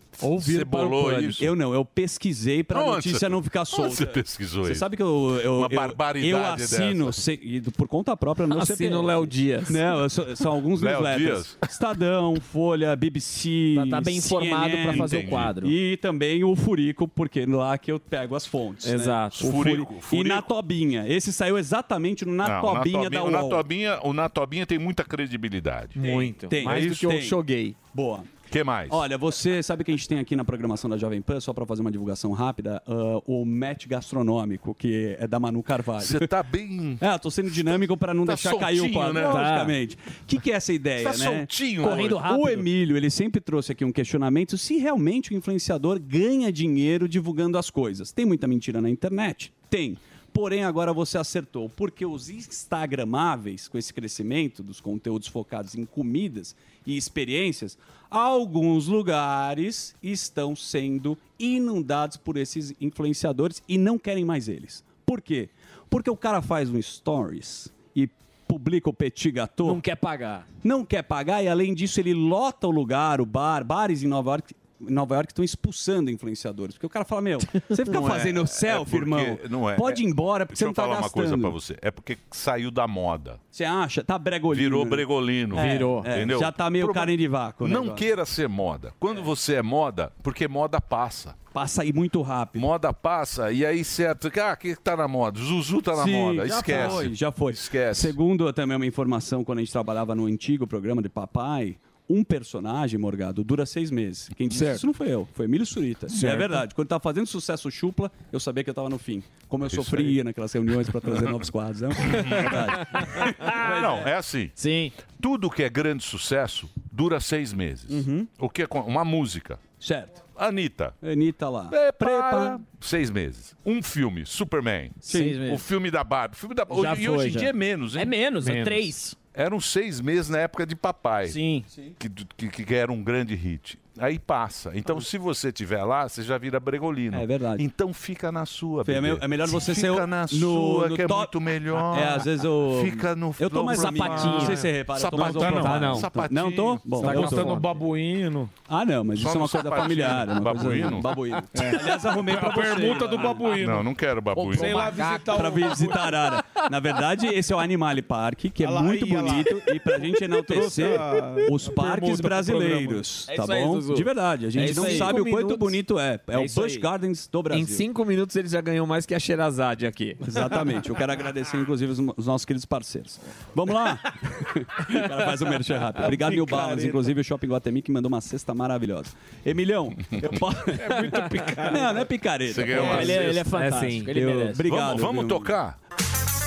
Ou vir Você para o bolou pânico. isso? Eu não, eu pesquisei para a Onde notícia você- não ficar onde solta. você pesquisou Você isso? sabe que eu, eu, Uma eu- barbaridade eu assino dessa. se- e do- por conta própria no Assino CPF. Léo Dias. Não, eu sou- são alguns Léo newsletters. Dias? Estadão, Folha, BBC. Pra tá bem informado pra fazer o Entendi. quadro. E também o Furico, porque lá que eu pego as fontes. né? Exato. O Furi- Furico, Furico. E na Tobinha. Esse saiu exatamente no na, Não, tobinha, na da o UOL. na Tobinha, o na Tobinha tem muita credibilidade. Muito. Tem. Mais do que o Shoguei. Boa. que mais? Olha, você sabe que a gente tem aqui na programação da Jovem Pan, só pra fazer uma divulgação rápida, ah, o match gastronômico, que é da Manu Carvalho. Você tá bem. É, eu tô sendo dinâmico pra não Tá deixar cair o soltinho, quadro, né? logicamente. O que, que é essa ideia, Tá né? soltinho, Correndo amor. rápido. O Emílio, ele sempre trouxe aqui um questionamento se realmente o influenciador ganha dinheiro divulgando as coisas. Tem muita mentira na internet? Tem. Porém, agora você acertou, porque os instagramáveis, com esse crescimento dos conteúdos focados em comidas e experiências, alguns lugares estão sendo inundados por esses influenciadores e não querem mais eles. Por quê? Porque o cara faz um stories e publica o petit gâteau. Não quer pagar. Não quer pagar e, além disso, ele lota o lugar, o bar, bares em Nova York. em Nova York estão expulsando influenciadores. Porque o cara fala, meu, você fica Não é- fazendo é selfie, porque- irmão. Não é. Pode ir embora, porque Deixa você não eu tá falar uma gastando. coisa pra você. É porque saiu da moda. Você acha? Tá bregolino. Virou né? bregolino. É, é, Entendeu? Já tá meio Proba- carne de vácuo. o Não negócio. queira ser moda. Quando você é moda, porque moda passa. Passa aí muito rápido. Moda passa e aí certo. Ah, o que que tá na moda? Zuzu tá na Sim, moda. já Esquece. foi, já foi. Esquece. Segundo também uma informação, quando a gente trabalhava no antigo programa de papai, um personagem, Morgado, dura seis meses. Quem disse Certo. isso não foi eu, foi Emílio Surita. E É Certo. verdade. Quando tava fazendo sucesso chupla, eu sabia que eu tava no fim. Como eu Isso sofria naquelas reuniões para trazer novos quadros. Né? não, é assim. Sim. Tudo que é grande sucesso dura seis meses. Uhum. O que é co- uma música. Certo. Anitta. Anitta lá. Prepara. Seis meses. Um filme, Superman. Seis meses. O filme da Barbie. O filme da... Já hoje- e hoje foi, em já. dia é menos, hein? É menos, é Menos. três. Eram seis meses na época de Papai. Sim. Que, que, que era um grande hit. Aí passa. Então, se você tiver lá, você já vira bregolino. É verdade. Então fica na sua, Fê, é bebê. me- é melhor você fica ser o- na no- sua, no que é top- muito melhor. É, às vezes eu- Fica no Eu tô mais sapatinho. Não sei se você repara, eu tô mais Sapatinho, oprofado. não. Não, tô. Sapatinho. Não tô? Bom, Tá eu tô. gostando do babuíno. Ah, não, mas Só isso é no uma coisa sapatinho. familiar. é Uma Babuíno? Coisa, babuíno. É. Aliás, arrumei pra A você. permuta do babuíno. né? Não, não quero babuíno. Sei lá visitar um o- Pra visitar a arara. Na verdade, esse é o Animale Park, que é Olha lá, muito aí, olha lá. bonito. E pra gente enaltecer Trouxe a- os a parques permuta pro brasileiros, programa. É tá isso aí, bom? Zuzu. De verdade, a É gente isso não aí. sabe o Cinco quanto minutos. bonito é. É, É o isso Busch aí. Gardens do Brasil. Em cinco minutos ele já ganhou mais que a Xerazade aqui. Exatamente. Eu quero agradecer, inclusive, os mo- os nossos queridos parceiros. Vamos lá? o cara faz o merchan rápido. Obrigado, New Balance. Picareta. Inclusive, o Shopping Guatemi que mandou uma cesta maravilhosa. Emilhão, eu posso... É muito picareta. Não, não é picareta. Você ganhou pô. uma ele, cesta. é, ele é fantástico. É, sim. Eu- Ele merece. Obrigado. Vamos- vamos viu? tocar?